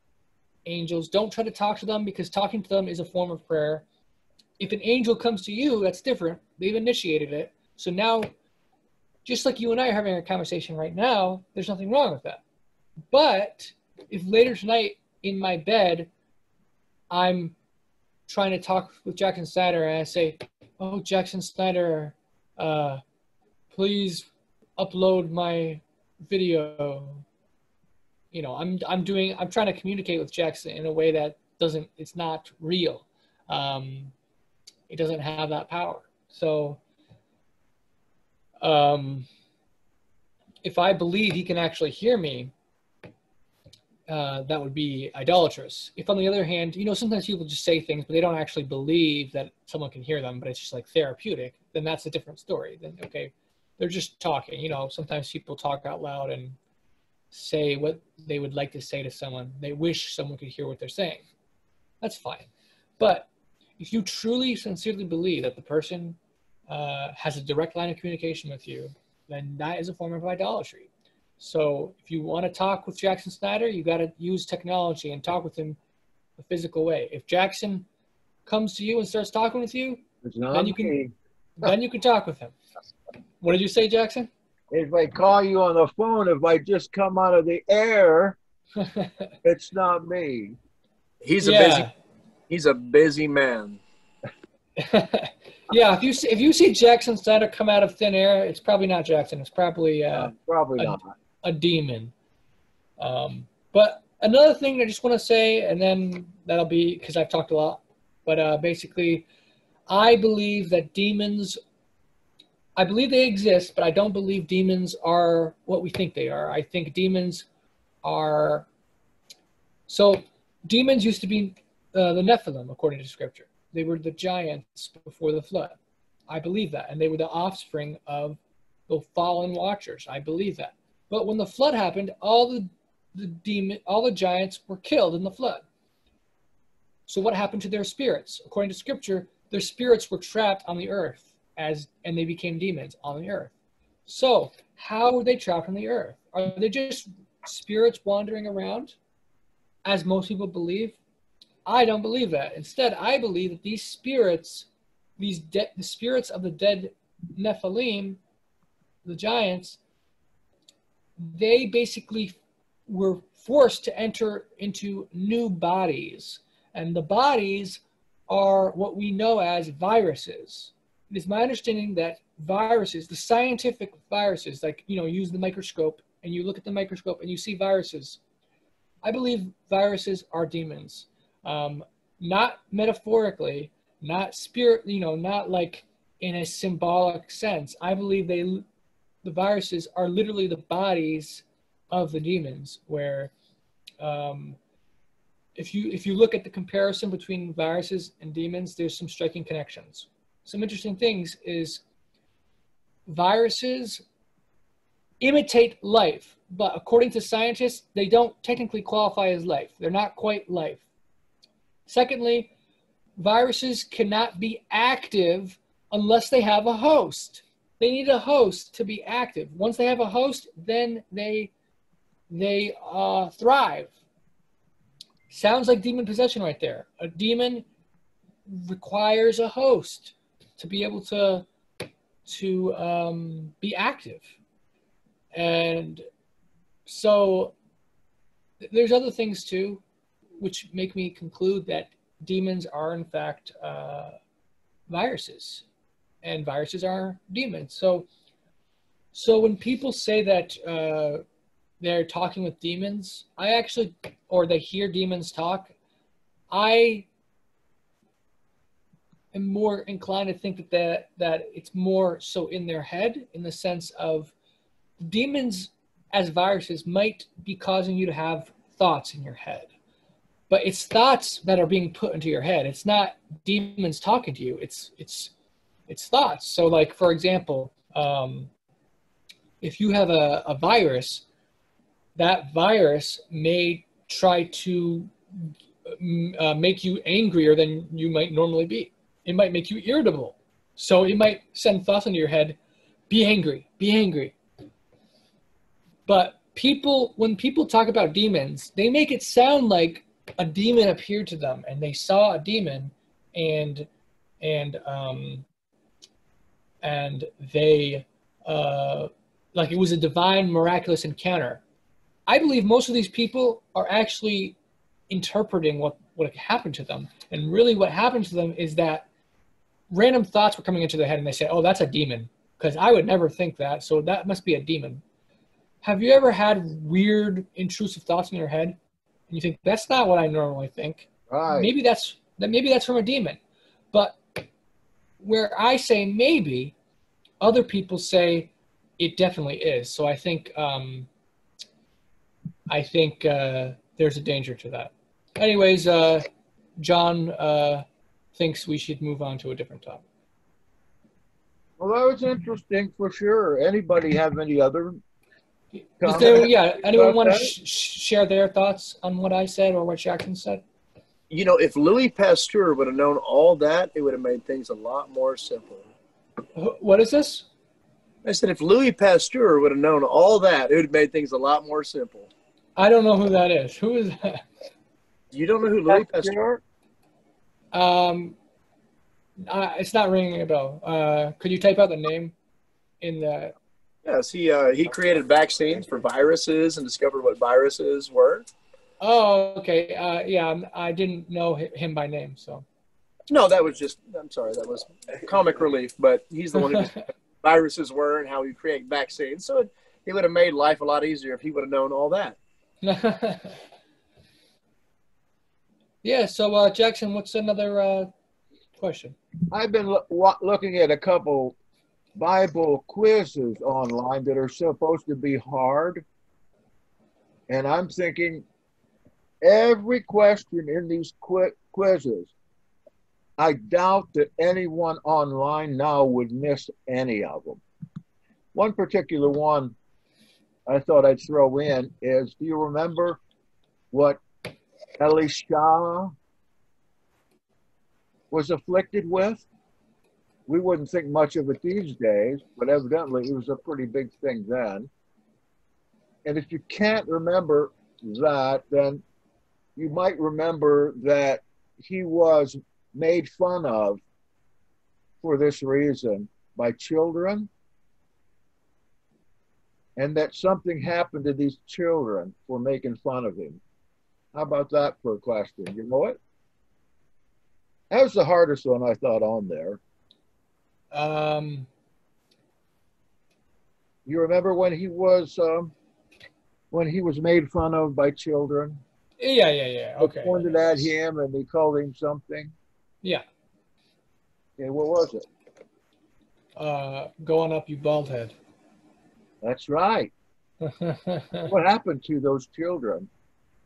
angels. Don't try to talk to them because talking to them is a form of prayer. If an angel comes to you, that's different. They've initiated it. So now, just like you and I are having a conversation right now, there's nothing wrong with that. But if later tonight in my bed, I'm trying to talk with Jackson Snyder and I say, "Oh, Jackson Snyder, uh, please upload my video." You know, I'm I'm doing I'm trying to communicate with Jackson in a way that doesn't it's not real. Um, it doesn't have that power. So, um, if I believe he can actually hear me, uh, that would be idolatrous. If on the other hand, you know, sometimes people just say things, but they don't actually believe that someone can hear them, but it's just like therapeutic, then that's a different story. Then, okay, they're just talking. You know, sometimes people talk out loud and say what they would like to say to someone. They wish someone could hear what they're saying. That's fine. But if you truly, sincerely believe that the person uh, has a direct line of communication with you, then that is a form of idolatry. So if you want to talk with Jackson Snyder, you got to use technology and talk with him a physical way. If Jackson comes to you and starts talking with you, then you can then you can talk with him. What did you say, Jackson? If I call you on the phone, if I just come out of the air, it's not me. He's a busy he's a busy man. yeah, if you see, if you see Jackson Snyder come out of thin air, it's probably not Jackson. It's probably uh, probably a, not a demon. Um, but another thing I just want to say, and then that'll be because I've talked a lot, but uh, basically, I believe that demons, I believe they exist, but I don't believe demons are what we think they are. I think demons are, so demons used to be uh, the Nephilim, according to scripture. They were the giants before the flood. I believe that. And they were the offspring of the fallen watchers. I believe that. But when the flood happened, all the, the demon, all the giants were killed in the flood. So what happened to their spirits? According to scripture, their spirits were trapped on the earth as and they became demons on the earth. So how are they trapped on the earth? Are they just spirits wandering around, as most people believe? I don't believe that. Instead, I believe that these spirits, these de- the spirits of the dead Nephilim, the giants, they basically were forced to enter into new bodies. And the bodies are what we know as viruses. It is my understanding that viruses, the scientific viruses, like, you know, use the microscope and you look at the microscope and you see viruses. I believe viruses are demons. Um, not metaphorically, not spirit, you know, not like in a symbolic sense. I believe they, the viruses are literally the bodies of the demons, where um, if you if you look at the comparison between viruses and demons, there's some striking connections. Some interesting things is viruses imitate life, but according to scientists, they don't technically qualify as life. They're not quite life. Secondly, viruses cannot be active unless they have a host. They need a host to be active. Once they have a host, then they they uh, thrive. Sounds like demon possession right there. A demon requires a host to be able to to um, be active, and so there's other things too, which make me conclude that demons are in fact uh, viruses, and viruses are demons. So, so when people say that uh, they're talking with demons, I actually, or they hear demons talk, I am more inclined to think that that, that it's more so in their head in the sense of demons as viruses might be causing you to have thoughts in your head. But it's thoughts that are being put into your head. It's not demons talking to you. It's it's it's thoughts. So like for example, um, if you have a, a virus that virus may try to uh, make you angrier than you might normally be. It might make you irritable. So it might send thoughts into your head be angry, be angry. But people, when people talk about demons, they make it sound like a demon appeared to them and they saw a demon and and um and they uh like it was a divine miraculous encounter I believe most of these people are actually interpreting what, what happened to them. And really what happened to them is that random thoughts were coming into their head and they say, oh, that's a demon. Because I would never think that. So that must be a demon. Have you ever had weird, intrusive thoughts in your head? And you think, that's not what I normally think. Right. Maybe that's that maybe that's from a demon. But where I say maybe, other people say it definitely is. So I think um, I think uh, there's a danger to that. Anyways, uh, John uh, thinks we should move on to a different topic. Well, that was interesting for sure. Anybody have any other? There, yeah, anyone want to sh- share their thoughts on what I said or what Jackson said? You know, if Louis Pasteur would have known all that, it would have made things a lot more simple. What is this? I said, if Louis Pasteur would have known all that, it would have made things a lot more simple. I don't know who that is. Who is that? You don't know who Louis Pasteur? Um, uh, it's not ringing a bell. Uh, could you type out the name in the? Yes, he uh, he created vaccines for viruses and discovered what viruses were. Oh, okay. Uh, yeah, I didn't know him by name, so. No, that was just. I'm sorry, that was comic relief. But he's the one who viruses were and how he create vaccines. So it, it would have made life a lot easier if he would have known all that. yeah. So, uh, Jackson, what's another uh, question? I've been lo- looking at a couple Bible quizzes online that are supposed to be hard, and I'm thinking every question in these qu- quizzes. I doubt that anyone online now would miss any of them. One particular one I thought I'd throw in is do you remember what Elisha was afflicted with? we wouldn't think much of it these days, but evidently it was a pretty big thing then. And if you can't remember that, then you might remember that he was made fun of for this reason by children, and that something happened to these children for making fun of him. How about that for a question? You know it? That was the hardest one I thought on there. Um, You remember when he was um, when he was made fun of by children? Yeah, yeah, yeah. They Okay. pointed at him and they called him something. Yeah. Okay, what was it? Uh, going up, you bald head. That's right. What happened to those children?